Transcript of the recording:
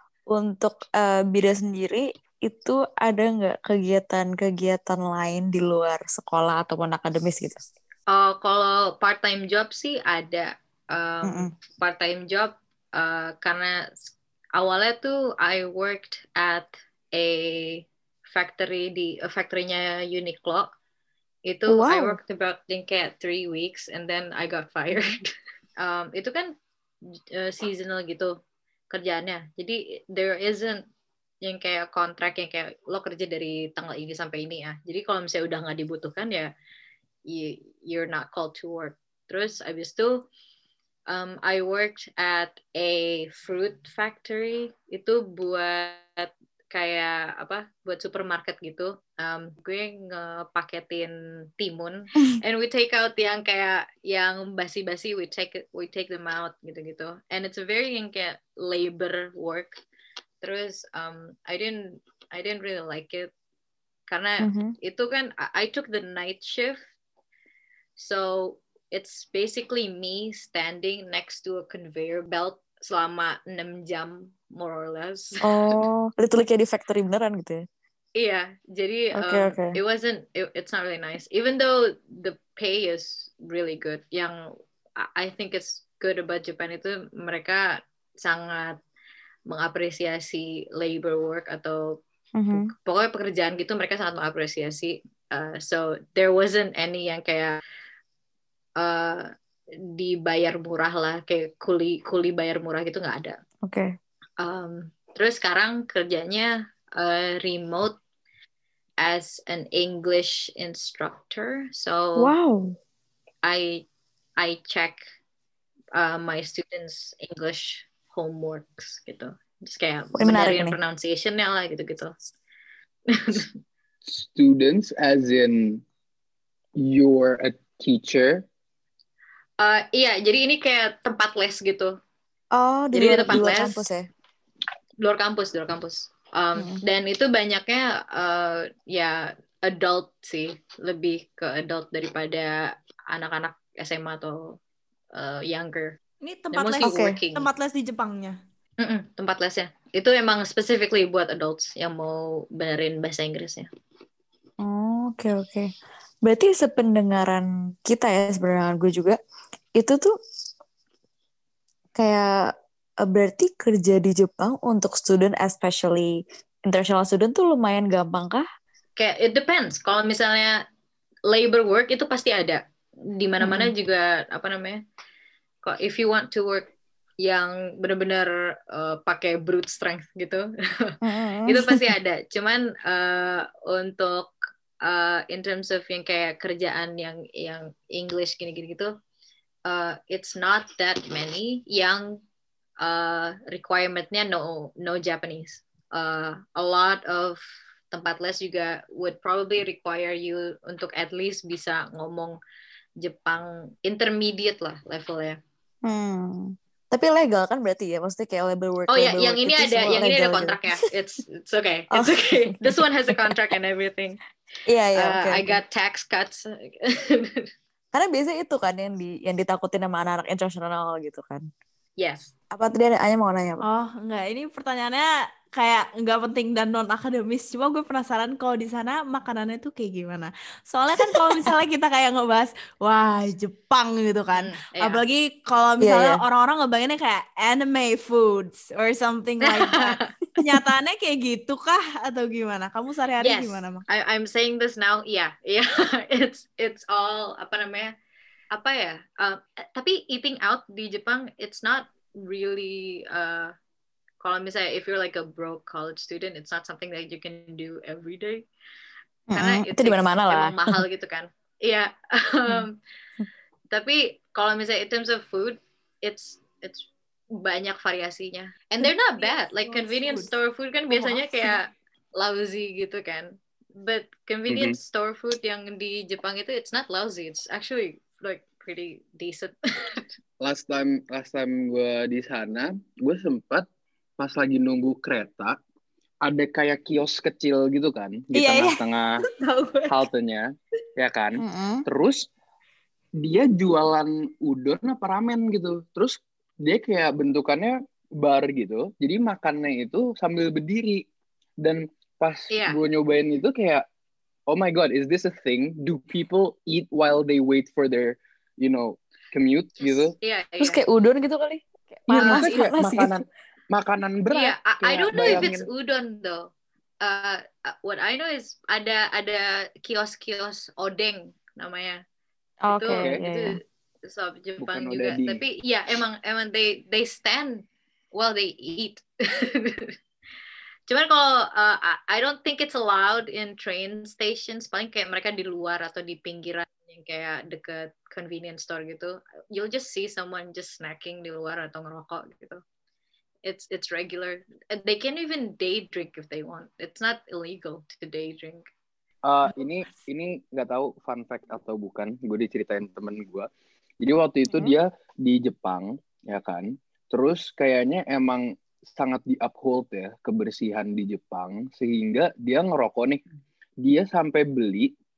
untuk eh, Bida sendiri itu ada nggak kegiatan-kegiatan lain di luar sekolah ataupun akademis gitu? Uh, kalau part-time job sih ada. Um, Mm-mm. part-time job uh, karena awalnya tuh I worked at a factory di a factory-nya Uniqlo. Itu Oh, I wow. worked about think kayak three weeks and then I got fired. um, itu kan uh, seasonal gitu kerjaannya. Jadi there isn't yang kayak kontrak yang kayak lo kerja dari tanggal ini sampai ini ya. Jadi kalau misalnya udah nggak dibutuhkan ya you, you're not called to work. Terus abis itu um, I worked at a fruit factory. Itu buat kayak apa buat supermarket gitu. Um, gue ngepaketin timun. And we take out yang kayak yang basi-basi we take we take them out gitu-gitu. And it's a very yang kayak labor work terus um, I didn't I didn't really like it karena Mhm. itu kan I, I took the night shift so it's basically me standing next to a conveyor belt selama 6 jam more or less Oh, literally kayak di factory beneran gitu ya? Iya, jadi Oke, um, oke. it wasn't, it- it's not really nice. Even though the pay is really good, yang I I think it's good about Japan itu mereka sangat mengapresiasi labor work atau Mhm. pokoknya pekerjaan gitu mereka sangat mengapresiasi. Uh, so there wasn't any yang kayak uh, dibayar murah lah, kayak kuli kuli bayar murah gitu nggak ada. Oke. Um, terus sekarang kerjanya uh, remote as an English instructor. So Wow. I I check uh, my students English homeworks gitu. Just kayak menarik benerin nih. pronunciation-nya lah gitu-gitu. Students as in you're a teacher. Uh, iya, jadi ini kayak tempat les gitu. Oh, di Jadi di luar, tempat di luar les. kampus ya? luar kampus, luar kampus. Um, Mm. Dan itu banyaknya uh, ya adult sih, lebih ke adult daripada anak-anak SMA atau uh, younger. Ini tempat les, Oke. working. tempat les di Jepangnya. Mm-mm, tempat lesnya. Itu emang specifically buat adults yang mau benerin bahasa Inggrisnya. Oh, Oke, oke. Berarti sependengaran kita ya, sebenarnya gue juga, itu tuh kayak eh, berarti kerja di Jepang untuk student, especially international student tuh lumayan gampang kah? Kayak it depends. Kalau misalnya labor work itu pasti ada. Di mana-mana juga apa namanya? Kok if you want to work yang benar-benar uh, pakai brute strength gitu, itu pasti ada. Cuman uh, untuk uh, in terms of yang kayak kerjaan yang yang English gini-gini gitu, uh, it's not that many yang uh, requirementnya no no Japanese. Uh, a lot of tempat les juga would probably require you untuk at least bisa ngomong Jepang intermediate lah levelnya. Hmm. Tapi legal kan berarti ya, maksudnya kayak labor work. Oh ya, yang work ini itu ada, yang ini ada gitu. kontrak ya. It's it's okay, Oh. it's okay. This one has a contract and everything. Iya iya. Uh, oke, I got tax cuts. Karena biasanya itu kan yang di yang ditakutin sama anak-anak internasional gitu kan. yes. Apa tadi ada Anya mau nanya apa? Oh, enggak. Ini pertanyaannya kayak nggak penting dan non akademis. Cuma gue penasaran kalau di sana makanannya tuh kayak gimana. Soalnya kan kalau misalnya kita kayak ngebahas, wah Jepang gitu kan. Mm, yeah. Apalagi kalau Iya, misalnya iya. orang-orang ngebayanginnya kayak anime foods or something like that. Kenyataannya kayak gitu kah atau gimana? Kamu sehari-hari Yes. gimana, Mak? I, I'm saying this now. Yeah, yeah. it's it's all apa namanya? Apa ya? Uh, tapi eating out di Jepang, it's not really. Uh, kalau misalnya if you're like a broke college student, it's not something that you can do every day. Karena it itu di mana-mana lah. Mahal gitu kan? Iya. um, tapi kalau misalnya in terms of food, it's it's banyak variasinya. And they're not bad. Like convenience food. store food kan Oh, biasanya maaf. kayak lousy gitu kan. But convenience store food yang di Jepang itu it's not lousy. It's actually like pretty decent. last time last time gue di sana gue sempat pas lagi nunggu kereta ada kayak kios kecil gitu kan di Iya, iya. tengah-tengah gue. haltenya ya kan Mm-mm. terus dia jualan udon apa ramen gitu terus dia kayak bentukannya bar gitu jadi makannya itu sambil berdiri dan pas Iya. gue nyobain itu kayak oh my god is this a thing do people eat while they wait for their you know commute gitu Iya, Terus iya. kayak udon gitu kali. Kayak Iya, panas, kayak panas gitu. Makanan berat. Iya, I, don't know if bayangin. it's udon though. Uh, uh, what I know is ada ada kios-kios odeng namanya. Oke, itu iya, itu iya. sop Jepang Bukan juga. odading. Tapi ya emang emang they they stand while they eat. Cuman kalau uh, I- I don't think it's allowed in train stations. Paling kayak mereka di luar atau di pinggiran yang kayak deket convenience store gitu. You'll just see someone just snacking di luar atau ngerokok gitu. It's it's regular. Uh, They can even day drink if they want. It's not illegal to day drink. Eh, ini ini nggak tahu fun fact atau bukan. Gue diceritain temen gue. Jadi waktu itu Hmm. dia di Jepang, ya kan. Terus kayaknya emang sangat di uphold ya kebersihan di Jepang sehingga dia ngerokok nih. Dia sampai beli